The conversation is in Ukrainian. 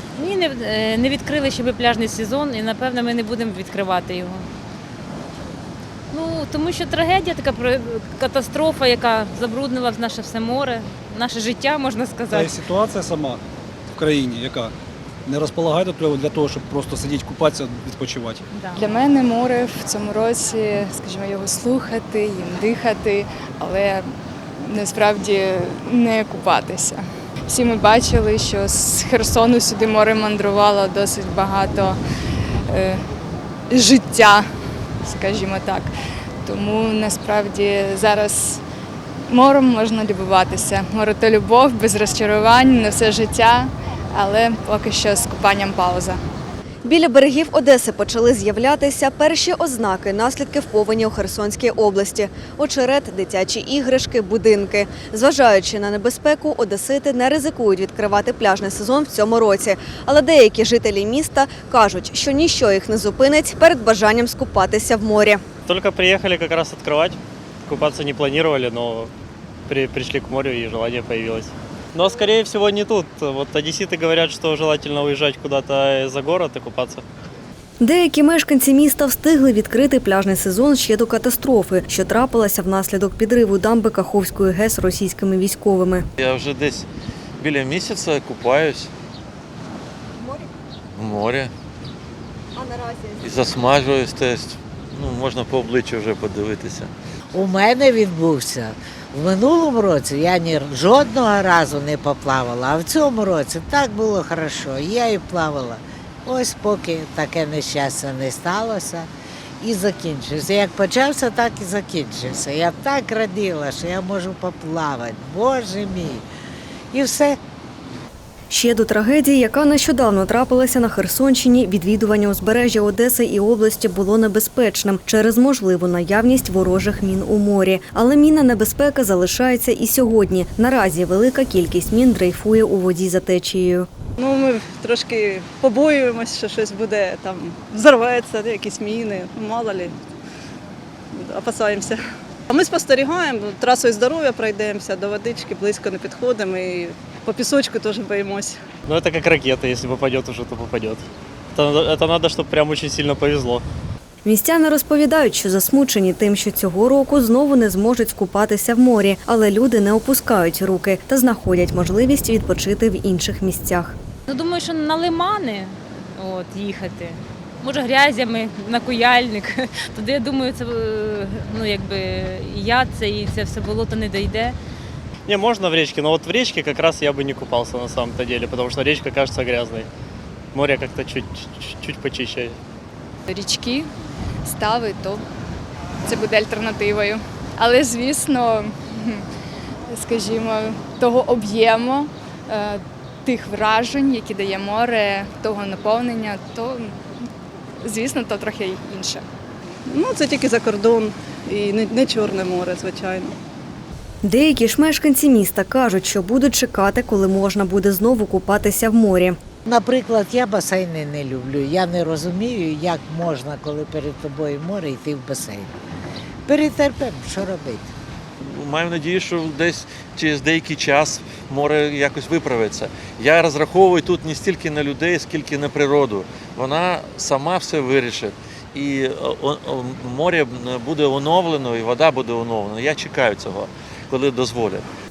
Ні, не, е, відкрили ще пляжний сезон і напевно ми не будемо відкривати його. Ну, тому що трагедія, така про- катастрофа, яка забруднила наше все море, наше життя, можна сказати. й ситуація сама в країні, яка не розполагає до того для того, щоб просто сидіти, купатися, відпочивати. Да. Для мене море в цьому році, скажімо, його слухати, їм дихати, але насправді не купатися. Всі ми бачили, що з Херсону сюди море мандрувало досить багато е, життя, скажімо так. Тому насправді зараз морем можна любуватися. Море то любов, без розчарувань, на все життя, але поки що з купанням пауза. Біля берегів Одеси почали з'являтися перші ознаки наслідків повені у Херсонській області: очерет, дитячі іграшки, будинки. Зважаючи на небезпеку, одесити не ризикують відкривати пляжний сезон в цьому році. Але деякі жителі міста кажуть, що ніщо їх не зупинить перед бажанням скупатися в морі. Только приехали как раз открывать. Купаться не планировали, но при- пришли к морю и желание появилось. Но, скорее всего, не тут. Вот одесситы говорят, что желательно уезжать куда-то за город и купаться. Деякі мешканці міста встигли відкрити пляжний сезон ще до катастрофи, що трапилася внаслідок підриву дамби Каховської ГЕС російськими військовими. Я вже десь біля місяця купаюсь в морі А наразі і засмажуюсь теж. Ну, можна по обличчю вже подивитися. У мене відбувся. В минулому році я ні жодного разу не поплавала, а в цьому році так було хорошо. Я і плавала. Ось поки таке нещастя не сталося і закінчився. Як почався, так і закінчився. Я так раділа, що я можу поплавати. Боже мій. І все. Ще до трагедії, яка нещодавно трапилася на Херсонщині, відвідування узбережжя Одеси і області було небезпечним через можливу наявність ворожих мін у морі. Але мінна небезпека залишається і сьогодні. Наразі велика кількість мін дрейфує у воді за течією. Ну, ми трошки побоюємось, що щось буде там взорветься, якісь міни, мало лі. Опасаємося. А ми спостерігаємо, трасою здоров'я пройдемося, до водички близько не підходимо і по песочку тоже боимся. Ну это как ракета, если попадет уже, то попадет. Это, это надо, чтобы прям очень сильно повезло. Містяни розповідають, що засмучені тим, що цього року знову не зможуть скупатися в морі, але люди не опускають руки та знаходять можливість відпочити в інших місцях. Ну, думаю, що на лимани от, їхати. Може, грязями, на куяльник. Туди я думаю, це е, ну якби я це і це все болото не дойде. Не, можно в речке, но вот в речке как раз я бы не купался на самом-то деле, потому что речка кажется грязной. Море как-то чуть, чуть, чуть почище. річки, стави, то це буде альтернативою. Але, звісно, скажімо, того об'єму, е, тих вражень, які дає море, того наповнення, то, звісно, то трохи інше. Ну, це тільки за кордон і не, не Чорне море, звичайно. Деякі ж мешканці міста кажуть, що будуть чекати, коли можна буде знову купатися в морі. Наприклад, я басейни не люблю. Я не розумію, як можна, коли перед тобою море, йти в басейн. Перетерпимо, що робити. Маю надію, що десь через деякий час море якось виправиться. Я розраховую тут не стільки на людей, скільки на природу. Вона сама все вирішить. І море буде оновлено, і вода буде оновлена. Я чекаю цього, коли дозволять.